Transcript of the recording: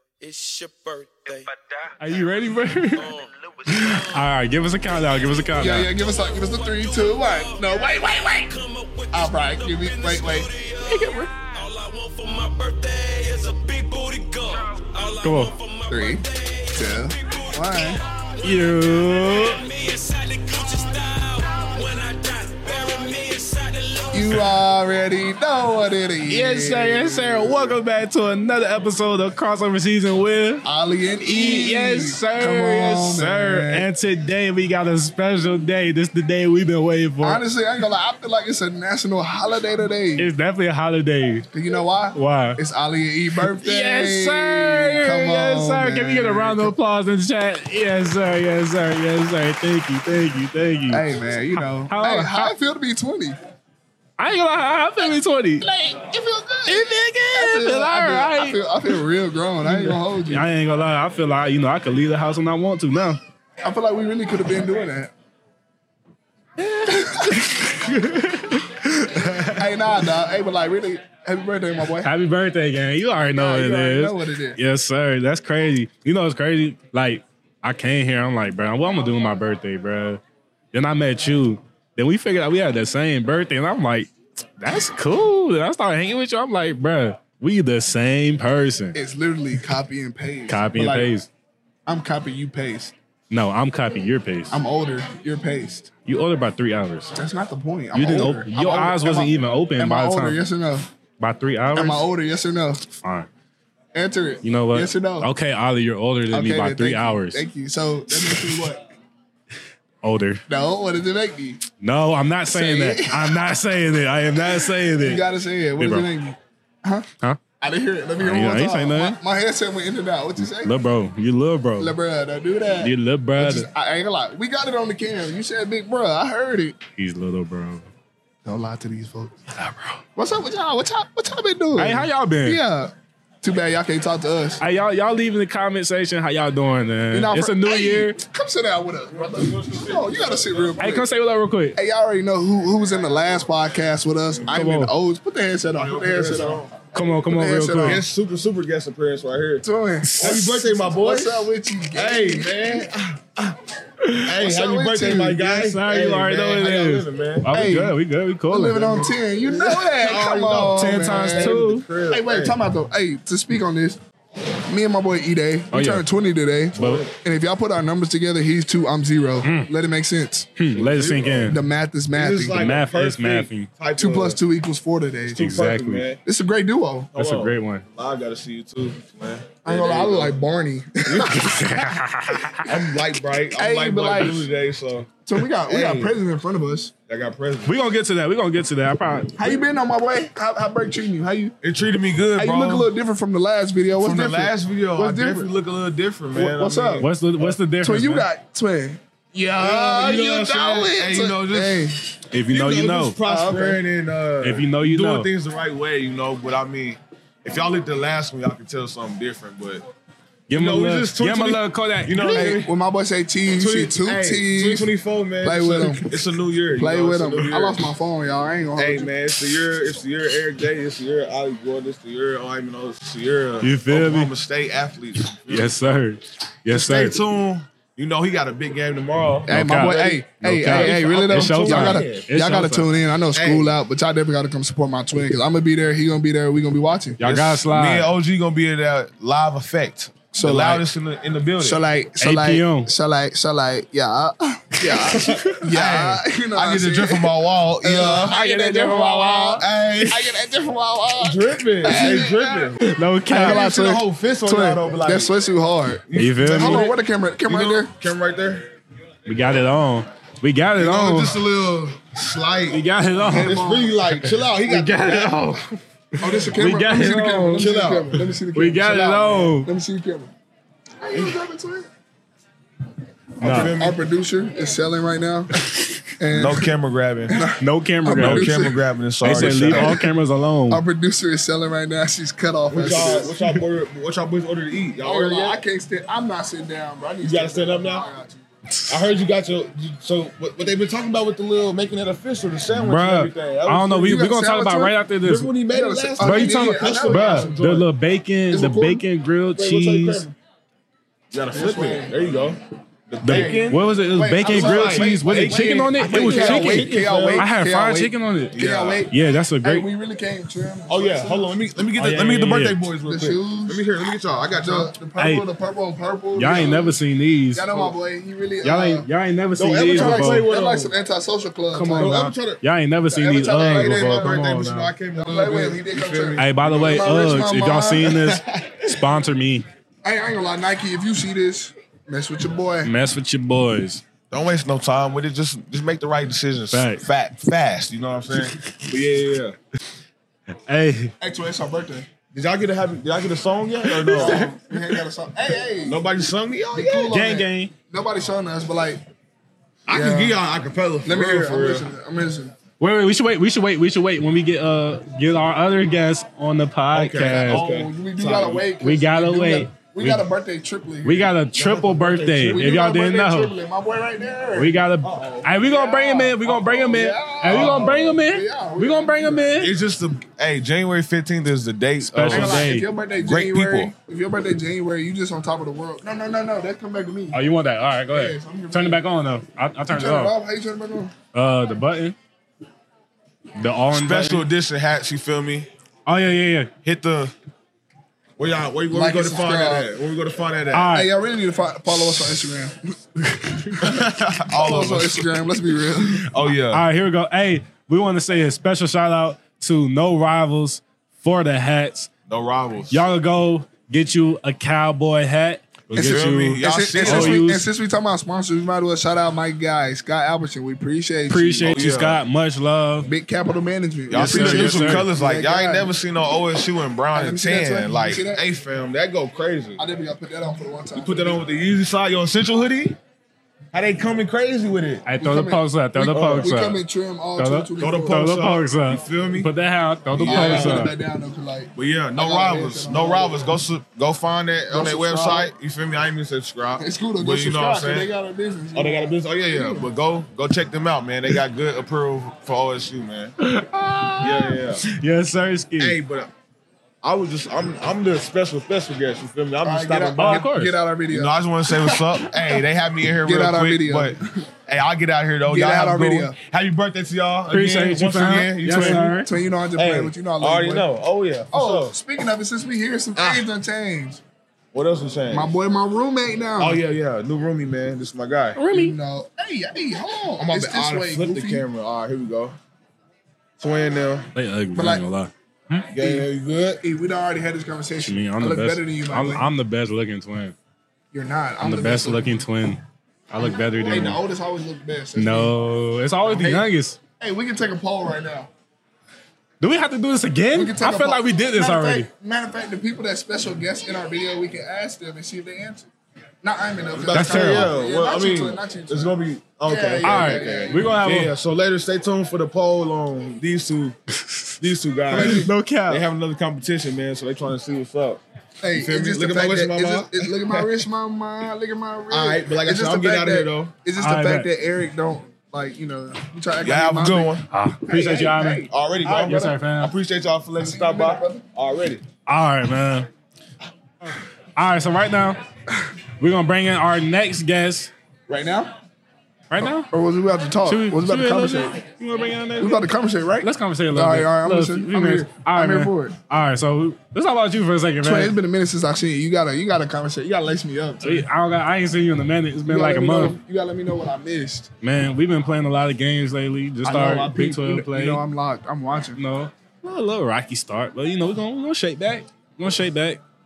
It's your birthday. Are you ready, bro? All right, give us a countdown. Give us a Yeah, countdown. Oh, yeah. Give us like, give us the three, two, one. No, wait, wait, wait. Come up with All right, give me, wait, wait. all I want for my birthday is a big booty girl. All I Come want on. for my Three, two, one. You. me inside the Gucci style. When I die, bury me inside the low. You already know what it is. Yes, sir. Yes, sir. Welcome back to another episode of Crossover Season with. Ollie and E. Yes, sir. Come on, yes, sir. man. And today we got a special day. This is the day we've been waiting for. Honestly, I ain't gonna lie. I feel like it's a national holiday today. it's definitely a holiday. Do you know why? Why? It's Ollie and E birthday. Yes, sir. Come on, yes, sir. Can we get a man. round of applause in the chat? Yes, sir. Yes, sir. Yes, sir. Thank you. Thank you. Thank you. Hey, man. You know, How- hey, how- how I feel to be twenty. I ain't gonna lie. I feel me 20. It Like, it feels good. feel good. It feel all I, right. feel, I feel real grown. I ain't gonna hold you. I ain't gonna lie. I feel like you know I could leave the house when I want to now. I feel like we really could have been doing that. hey, nah, dog. Hey, but like, really, happy birthday, my boy. Happy birthday, gang! You already know what Yeah, you it already is. know what it is. Yes, sir. That's crazy. You know it's crazy. Like I came here. I'm like, bro, what I'm gonna do with my birthday, bro? Then I met you. Then we figured out we had the same birthday, and I'm like, that's cool. And I started hanging with you. I'm like, bro, we the same person. It's literally copy and paste. Copy But, and like, paste. I'm copy, you paste. No, I'm copy your paste. I'm older, you're paste. you older by three hours. That's not the point. I'm You didn't older. open- I'm your older. eyes Am wasn't I- even open Am by I the older? time. Yes or no? By three hours. Am I older? Yes or no? Fine. Answer it. You know what? Yes or no? Okay, Ollie, you're older than me Okay, by then, three thank you. hours. Thank you. So that makes me what? Older. No, what does it make me? No, I'm not saying Say that. it. I'm not saying it. I am not saying You it. gotta say it. What Hey, does bro. it make me? huh? I didn't hear it. Let me hear I it ain't- one I more ain't time. saying My, nothing. my headset went in and out. What you say? Little bro. You little bro. Little bruh, don't do that. You little bro. Just- I ain't gonna lie. We got it on the camera. You said big bruh. I heard it. He's little bro. Don't lie to these folks. What's up with y'all? What y'all, what y'all been doing? Hey, how y'all been? Yeah. Too bad y'all can't talk to us. Hey, y'all, y'all leave in the comment section how y'all doing, man. You know, it's for- a new Hey, year. Come sit down with us, brother. No, you gotta sit real quick. Hey, come say what up real quick. Hey, y'all already know who who was in the last podcast with us. I ain't Come in the on. O's. Put the headset on. Put the headset on. Come on, come on, man, real shut up. quick. That's super, super guest appearance right here. What's going? Happy birthday, my boy. What's up with you, gang? Hey, man. Hey, up happy with birthday, you? my guy. Yes, sir. Hey, you already man, know how it y'all is. living, man? Oh, Hey, we good. We good. We cool. We're living on ten. You know that. Y'all Come already know. on, 10 man. times two. Hey, wait. Talk about though. Hey, to speak on this, me and my boy E Day, we yeah. turned twenty today. Well- and if y'all put our numbers together, he's two, I'm zero. Let it make sense. Hmm, Let it sink in. The math is This is mathy. like a math is perfect mathing. type two of- plus two equals four today. perfect, Exactly. man. It's a great duo. That's a on. great one. I gotta see you too, man. I ain't gonna lie, I look like Barney. I'm light bright. I'm Hey, light but bright like- blue today, so so we got we got Hey. presents in front of us. I got presents. We're going to get to that. We're going to get to that. I probably. How you been though, my boy? How, how break treating you? How you? It treated me good, Hey, bro. you look a little different from the last video. What's From the different? last video, I What's definitely different? look a little different, man. what's I up? What's the, what's the So difference? you man? got twin. Ah, Yeah, you, know, what I'm saying? Hey, you know, just, hey, If you know, you know. Just prospering and uh, If you know, you doing know. things the right way, you know. But I mean, if y'all look the last one, y'all can tell something different. But Give him a know, we love. just Give him a tweeted- love. Call that. you know, hey, when my boy say team, you see two teams. 2024, man. Play it's with a- 'em. It's a new year. you Play know, with it's a him. new year. I lost my phone, y'all. I ain't gonna hold Hey you. man, it's the year. It's the year Eric Day. It's the year Ali Gordon. It's the year. Oh, I even know. It's the year. Uh, You feel me? Oklahoma State athletes. Yes, sir. Yes, Stay sir. tuned. You know he got a big game tomorrow. Hey, my cap. boy. Hey, No hey, cap. hey, hey, really though, It's y'all showtime. gotta, It's y'all gotta showtime. tune in. I know Hey. school out, but y'all definitely gotta come support my twin because I'm gonna be there. He gonna be there. We gonna be watching. Y'all got to Me slide. and OG gonna be at that live effect. So the like- loudest in the in the building. So like, so 8 p.m.. like, so like, so like, yeah, yeah, yeah. Hey, You know, I what get I'm to drip saying? from my wall. Yeah, I get that drip from my wall. Hey, I get that drip from my uh, wall. dripping. Hey, dripping. No I cap. got Put the whole fist on y'all though. be Like, That sweatsuit hard. You feel Hold me? on, where the camera? Camera you right know, there. Camera right there. We got it on. We got it Oh, on. just a little We slight. got it It's on. really like chill out. He got, it on. Oh, this is the camera. got Let me it see the on. camera. Let me Chill see the out. camera. Let me see the camera. We got Chill it out. on. Let me see the camera. Hey, you grabbing twin? Nah, Our producer is selling right now. And No camera grabbing. no camera No No grab. camera grabbing. It's They sorry. said leave all cameras our alone. producer is selling right now. She's cut off. What after y'all, this. what y'all, order, what y'all boys order to eat? Y'all Oh, order yeah, I yet? can't stand. I'm not sitting down, bro. I need You gotta stand up now? I got you, bro. I heard you got your. you- So what, what they've been talking about with the little making it official, the sandwich and Bruh, everything. That I don't was- know. We you we got- gonna talk salad about too? right after this. Remember when he made it Yeah, last? bro, Bro, time? you Yeah, talking yeah, I know. bruh, the little bacon, It's the recording? bacon grilled Wait, what's that cheese, camera? You gotta flip it. There you go. The the, what was it? It was Wait, bacon I'm sorry. grilled cheese. Was it Wait, chicken wait. on I it? It think was we gotta wait. chicken. We gotta wait. I had We gotta fried wait. chicken on Can it. y'all wait? Yeah, that's a Hey, great. we really can't trim. Oh yeah, hold on. Let me let me get Oh, the, yeah, let me get the yeah, birthday yeah. boys real The quick. shoes. Let me hear. Let me get y'all. I got The, y'all. the purple, Hey. the purple, purple. Y'all ain't never seen these. Y'all know my boy. He really. Y'all uh, ain't y'all ain't never seen Don't ever these try to play before. with- That's like some antisocial club. Come type. on, Don't now. ever try to- y'all ain't never seen every these time I Uggs play, they before. my Come birthday, on but you know now. I came a Don't little play with bit. him. He did You come feel to me? me. Hey, by the way, My rich Uggs, if mama. y'all seen this, sponsor me. Hey, I ain't gonna lie, Nike. If you see this, mess with your boy. Mess with your boys. Don't waste no time with it. Just just make the right decisions. Facts. Fat fast. You know what I'm saying? but yeah, yeah, yeah. Hey, Actually, it's our birthday. Did y'all get a happy? Did y'all get a song yet or no? We ain't got a song. Hey, hey. Nobody sung me. Oh Be yeah. cool on gang that. gang. Nobody showing us, but like, I Yeah. can get y'all acapella. let me for hear. real, it. I'm for real. listening. I'm listening. Wait, wait, we should wait. We should wait. We should wait when we get uh get our other guests on the podcast. Okay. Oh, we do gotta wait. 'cause We gotta do wait. got- We We- got a birthday triplet. We got a triple birthday. We If do y'all got a didn't birthday know, triplet. my boy right there. we got a. Hey, we gonna bring him in. We gonna bring him in. Hey, we gonna bring him Yeah. in. We gonna bring him in. It's just the hey January 15th is the date. I Special ain't of- gonna lie, day. if your birthday Great January, people. if your birthday January, you just on top of the world. No, no, no, no. That come back to me. Oh, you want that? All right, go Yes, I'm here ahead. for Turn it you. back on though. I, I turned it Turn it off. off. How you turn it back on? Uh, the button. The orange Special special. edition hats. You feel me? Oh yeah, yeah, yeah. Hit the. Where y'all? Where, where Like we go and to find that subscribe. at? Where we go to find that at? All Hey, right, y'all really need to fo- follow us on Instagram. All Follow of us on us. Instagram. Let's be real. Oh yeah. all right. Here we go. Hey, we want to say a special shout out to No Rivals for the hats. No rivals. Y'all can go get you a cowboy hat. We'll It's get feel me? Oh, you. And Y'all since, see and, us. since we, Use- and since we talking about sponsors, we might as well shout out my guy, Scott Albertson. We appreciate you. Appreciate Oh, you, yeah. Scott. Much love. Big Capital Management. Y'all Yes, see sir. the Yes, neutral sir. colors like y'all Yeah. ain't never seen no OSU and brown Let me and see that tan. too. Like, You see that? hey fam, that go crazy. I didn't y'all put that on for the one time. Put that on with the easy side, your essential hoodie. How they coming crazy with it? Hey, throw the coming- pokes up. Throw we, the pokes We up. come in trim all Throw the- 2024. throw the Throw pokes the up. pokes up. You feel me? Put that out. Throw the Yeah, I pokes gotta put it up. back down though, 'cause, like, But yeah, no I gotta rivals. hit No them. rivals. Go su- go find that on their subscribe. website. You feel me? I ain't even said subscribe. it's cool to go But you know what I'm subscribe 'cause they saying? got a business. Oh, they got a business. Oh yeah, yeah. But go go check them out, man. They got good approval for OSU, man. yeah, yeah, yeah. Yes, sir. Ski. Hey, but I was just I'm I'm the special special guest. You feel me? I'm All just right, get, stopping out, by. Oh, get- of course. get out our video. You know, I just want to say what's up. hey, they had me in here Get real out our quick, video. but hey, I'll get out here though. Get y'all out have a our good video. one. Happy birthday to y'all! Appreciate again, you, once fam. again. You Yes, feel me? sir. So you know I just Hey, playing with you. know I I love already you, boy. know. Oh yeah. For Oh, sure. speaking of it, since we here, some Ah. things done changed. What else was saying? My boy, my roommate now. Oh yeah, yeah. New roomie, man. This is my guy. You know, hey, hey, hold on. I'm about it's to this I'll way, flip the Goofy. camera. All right, here we go. Swing now. They ugly. But I like- ain't gonna lie. Yeah, yeah, you good? Hey, we done already had this To conversation. me, I'm I the look best. better than you, my I'm, boy. I'm the best looking twin. You're not. I'm, I'm the best looking twin. I look better Hey, than the you. oldest always look best. That's me. No, it's always the Hey. youngest. Hey, we can take a poll right now. Do we have to do this We again? can take I a feel poll. like we did this matter of already. Fact, matter of fact, the people that special guests in our video, we can ask them and see if they answer. Not I'm enough. That's Yeah, terrible. yeah. Well, I not you, mean, Twin, not you, it's Twin. gonna be okay. Yeah, All yeah, right, yeah, yeah. we're gonna have Yeah, a- yeah, so later stay tuned for the poll on these two these two guys. No They cap. have another competition, man, so they trying to see what's up. Hey, You feel it's me? just the Look at my fact wrist, that- it's mama. just- it's- Look at my wrist, mama. Look at my wrist. All right, but like I It's said, just I'm the getting fact out of here, that- though. It's just All the right, fact bet. that Eric don't like you know. He try to act Y'all like have a he good my one. Ah, appreciate Hey, you, hey, Ivan. hey. Already, bro. Yes, sir, fam. I appreciate y'all for letting me you stop in a by. minute, brother. Already. All right, man. All right, so right now we're gonna bring in our next guest. Right now, Right now, or was we about to talk? Should we- was we Oh, should about we to a little conversate? bit? You wanna bring in our next? We about to conversate, right? Let's conversate a little All right, bit. all right, I'm Little listening. few I'm minutes. here. All right, I'm here man. for it. All right, so let's talk about you for a second, Twin, man. it's been a minute since I've seen you. You gotta, you gotta conversate. You gotta lace me up. Twin. I, don't got, I ain't seen you in a minute. It's been You gotta like a let me month. Know, you gotta let me know what I missed. Man, we've been playing a lot of games lately. Just I know, I started Big peeped. You 12 know- play. You know, I'm locked. I'm you watching. know, a little, little rocky start, but you know, we're gonna, we're gonna shake back. We're gonna shake back.